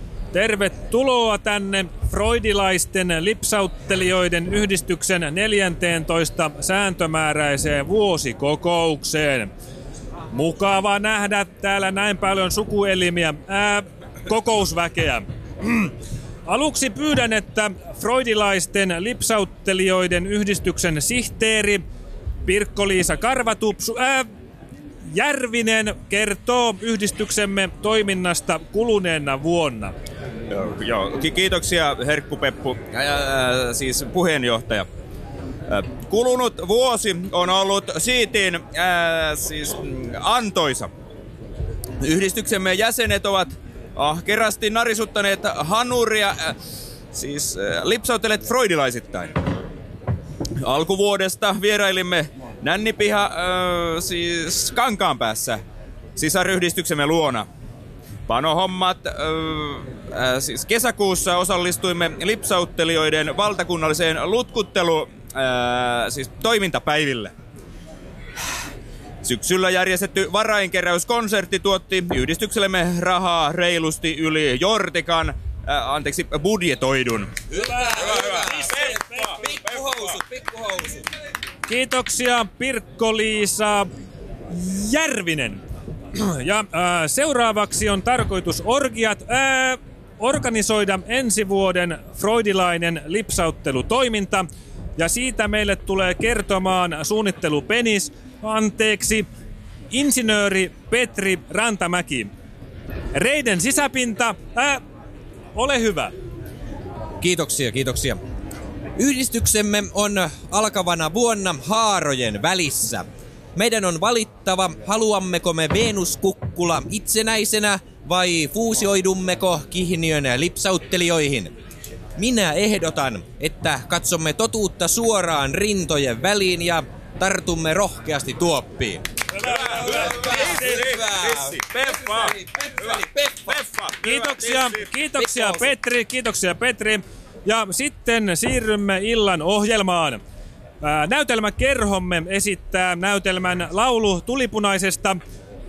Tervetuloa tänne freudilaisten lipsauttelijoiden yhdistyksen 14 sääntömääräiseen vuosikokoukseen. Mukava nähdä täällä näin paljon sukuelimiä, ää, kokousväkeä. Aluksi pyydän, että freudilaisten lipsauttelijoiden yhdistyksen sihteeri Pirkko-Liisa Karvatupsu, ää, Järvinen kertoo yhdistyksemme toiminnasta kuluneena vuonna. Joo, kiitoksia Herkku Peppu, ää, siis puheenjohtaja. Kulunut vuosi on ollut siitin ää, siis mm, antoisa. Yhdistyksemme jäsenet ovat ahkerasti narisuttaneet hanuria, äh, siis äh, lipsautelet freudilaisittain. Alkuvuodesta vierailimme Nännipiha, äh, siis kankaan päässä, sisaryhdistyksemme luona. Panohommat, äh, äh, siis kesäkuussa osallistuimme lipsauttelijoiden valtakunnalliseen lutkuttelu, äh, siis toimintapäiville. Syksyllä järjestetty varainkeräyskonsertti tuotti yhdistyksellemme rahaa reilusti yli Jortikan, äh, anteeksi, budjetoidun. Hyvä, hyvä, hyvä. hyvä. Pikkuhousut, pikkuhousut. Kiitoksia Pirkko-Liisa Järvinen. Ja äh, seuraavaksi on tarkoitus orgiat äh, organisoida ensi vuoden freudilainen lipsauttelutoiminta. Ja siitä meille tulee kertomaan suunnittelu Penis, anteeksi, insinööri Petri Rantamäki. Reiden sisäpinta, äh, ole hyvä. Kiitoksia, kiitoksia. Yhdistyksemme on alkavana vuonna haarojen välissä. Meidän on valittava, haluammeko me Venus-kukkula itsenäisenä vai fuusioidummeko Kihniön lipsauttelijoihin. Minä ehdotan, että katsomme totuutta suoraan rintojen väliin ja tartumme rohkeasti tuoppiin. Kiitoksia, kiitoksia Petri, kiitoksia Petri. Ja sitten siirrymme illan ohjelmaan. Näytelmäkerhomme esittää näytelmän laulu tulipunaisesta.